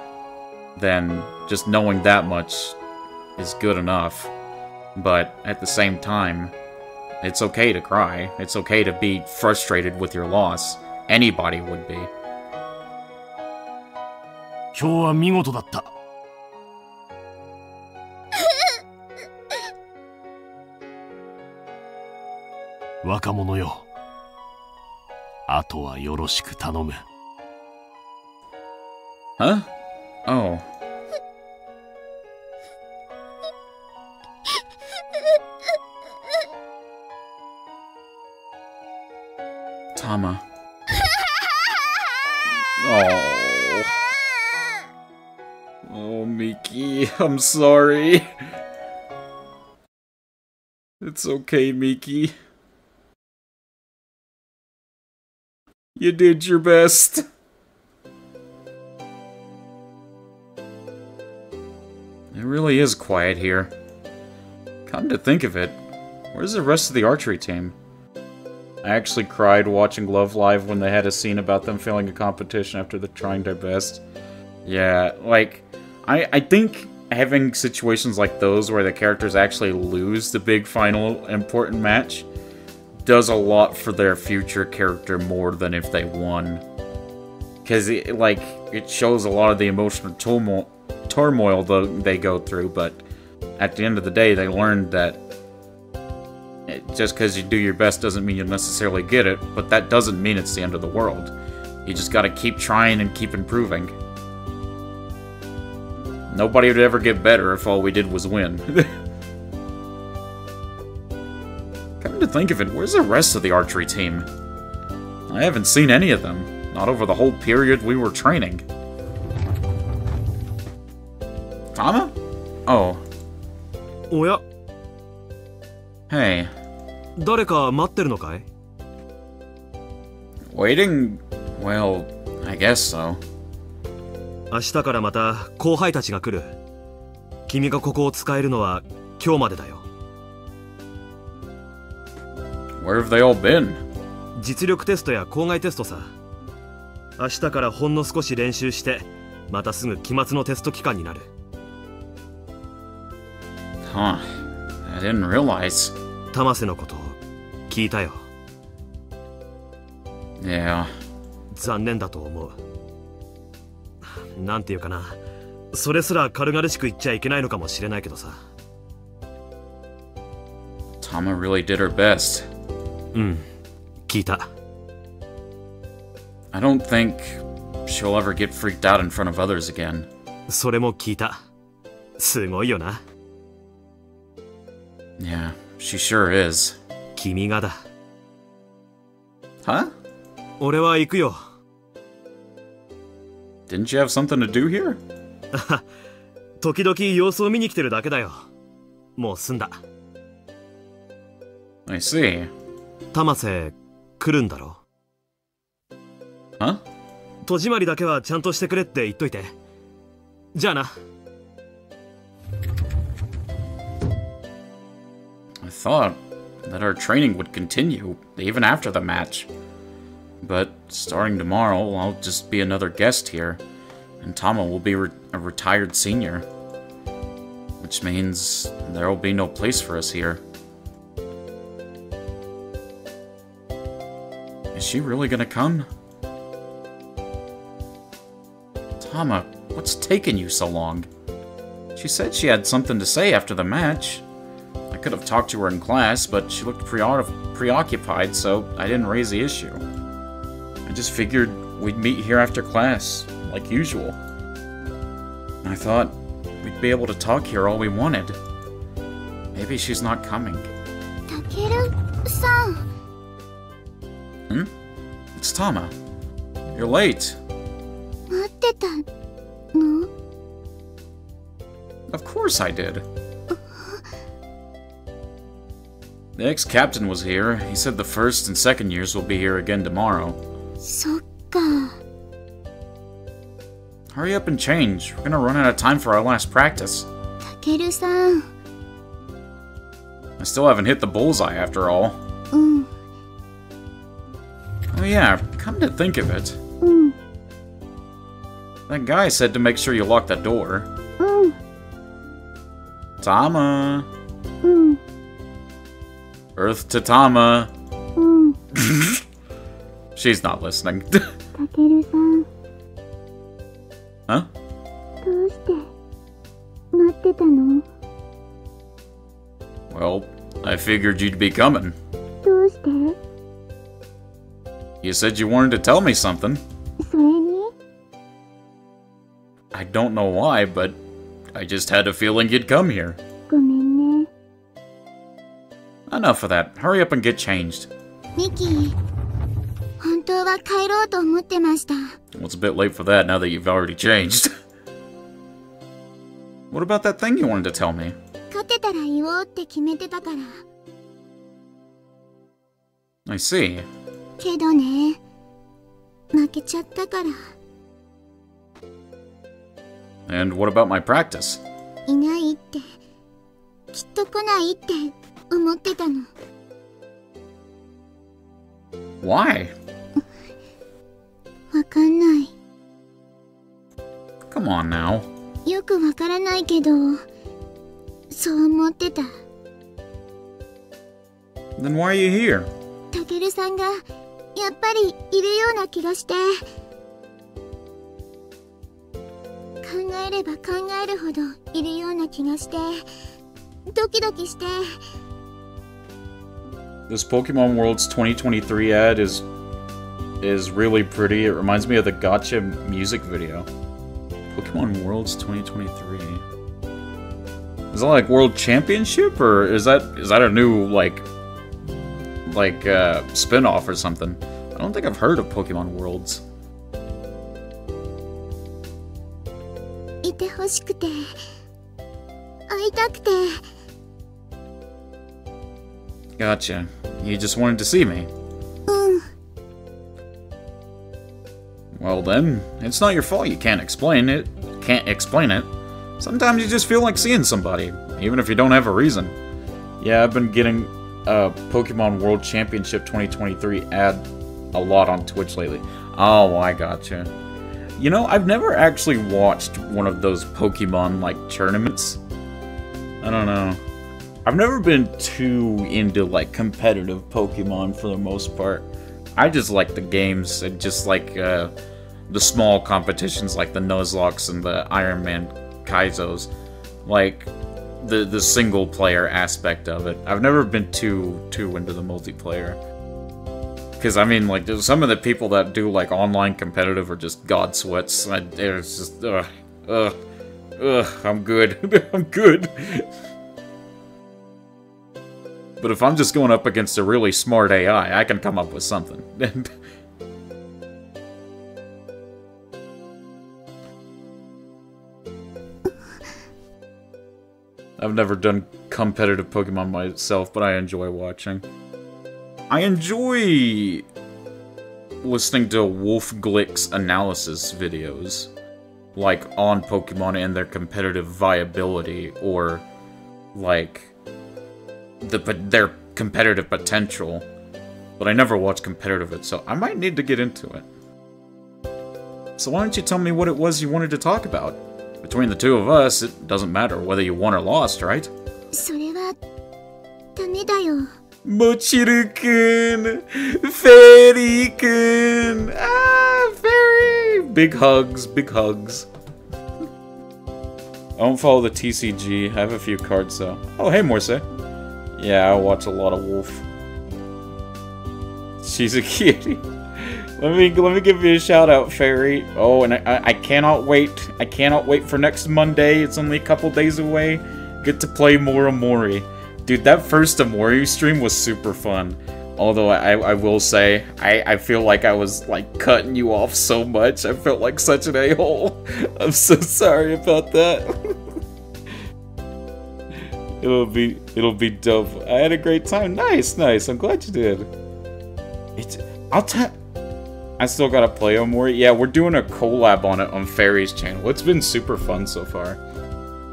then just knowing that much is good enough. But at the same time, it's okay to cry. It's okay to be frustrated with your loss. Anybody would be. 今日は見事だった。若者よ。あとはよろしく頼む。Huh? Oh Tama. Oh. Oh, Miki, I'm sorry. It's okay, Miki. You did your best. Really is quiet here. Come to think of it, where's the rest of the archery team? I actually cried watching Love Live when they had a scene about them failing a competition after the trying their best. Yeah, like, I, I think having situations like those where the characters actually lose the big final important match does a lot for their future character more than if they won. Because, it, like, it shows a lot of the emotional turmoil, turmoil tho- they go through, but at the end of the day, they learned that just because you do your best doesn't mean you'll necessarily get it, but that doesn't mean it's the end of the world. You just gotta keep trying and keep improving. Nobody would ever get better if all we did was win. Come to think of it, where's the rest of the archery team? I haven't seen any of them. Not over the whole period we were training. Tama? Oh, おや hey. 誰か待ってるのかい? Waiting? Well, I guess so. 明日からまた後輩たちが来る君がここを使えるのは今日までだよ Where have they all been? 実力テストや校外テストさ明日からほんの少し練習してまたすぐ期末のテスト期間になる Huh. I didn't realize. Tamase no koto, kiita yo. Yeah. 残念だと思う。なんていうかな。それすら軽々しく言っちゃいけないのかもしれないけどさ。Tama really did her best. うん、聞いた。I don't think she'll ever get freaked out in front of others again. それも聞いた。すごいよな。Yeah, she sure is. 君がだ Huh? 俺は行くよ Didn't you have something to do here? 時々様子を見に来てるだけだよもう済んだ I see. 玉瀬来るんだろ？Huh? 戸締まりだけはちゃんとしてくれって言っといてじゃあな thought that our training would continue, even after the match. But starting tomorrow, I'll just be another guest here, and Tama will be re a retired senior. Which means there will be no place for us here. Is she really gonna come? Tama, what's taking you so long? She said she had something to say after the match could have talked to her in class, but she looked pre preoccupied, so I didn't raise the issue. I just figured we'd meet here after class, like usual. I thought we'd be able to talk here all we wanted. Maybe she's not coming. Takeru-san! Hmm? It's Tama. You're late. Of course I did. The ex-captain was here. He said the first and second years will be here again tomorrow. Sokka. Hurry up and change. We're gonna run out of time for our last practice. Takeru-san. I still haven't hit the bullseye after all. Mm. Oh yeah, come to think of it. Mm. That guy said to make sure you lock the door. Mm. Tama. Earth to Tama. Hmm. She's not listening. Huh? Well, I figured you'd be coming. You said you wanted to tell me something. I don't know why, but I just had a feeling you'd come here. Enough of that. Hurry up and get changed. Nikki, well, it's a bit late for that now that you've already changed. what about that thing you wanted to tell me? I see. And what about my practice? いないって。きっと来ないって思ってたの Why? わかんない Come on now. よくわからないけどそう思ってた Then why are you here? たけるさんがやっぱりいるような気がして考えれば考えるほどいるような気がしてドキドキして this Pokemon Worlds 2023 ad is is really pretty. It reminds me of the Gotcha music video. Pokemon Worlds 2023. Is that like World Championship or is that is that a new like like uh spin-off or something? I don't think I've heard of Pokemon Worlds. いてほしくて会いたくて Gotcha. You just wanted to see me. うん Well then, it's not your fault you can't explain it. Can't explain it. Sometimes you just feel like seeing somebody, even if you don't have a reason. Yeah, I've been getting uh, Pokemon World Championship 2023 ad a lot on Twitch lately. Oh, I gotcha. You know, I've never actually watched one of those Pokemon like tournaments. I don't know. I've never been too into like competitive Pokemon for the most part. I just like the games and just like uh, the small competitions like the Nuzlocke and the Iron Man Kaizos. Like the the single player aspect of it. I've never been too too into the multiplayer. Because I mean, like, some of the people that do like online competitive are just god sweats. I, it's just ugh, ugh, ugh. I'm good. I'm good. But if I'm just going up against a really smart AI, I can come up with something. I've never done competitive Pokemon myself, but I enjoy watching. I enjoy listening to Wolfe Glick's analysis videos, like on Pokemon and their competitive viability, or like the, their competitive potential, but I never watched competitive it, so I might need to get into it. So why don't you tell me what it was you wanted to talk about? Between the two of us, it doesn't matter whether you won or lost, right? それはダメだよ。もちるくん、フェリーくん、ah, fairy. Big hugs, big hugs. I don't follow the TCG. I have a few cards though. Oh, hey, Morse. Yeah, I watch a lot of Wolfe. She's a kitty. Let me let me give you a shout out, Fairy. Oh, and I, I cannot wait. I cannot wait for next Monday. It's only a couple days away. Get to play more Omori. Dude, that first Omori stream was super fun. Although I, I will say, I, I feel like I was like cutting you off so much. I felt like such an a-hole. I'm so sorry about that. it'll be it'll be dope. I had a great time. Nice, nice. I'm glad you did. It's I'll tell I still gotta play Omori. Yeah, we're doing a collab on it on Fairy's channel. It's been super fun so far.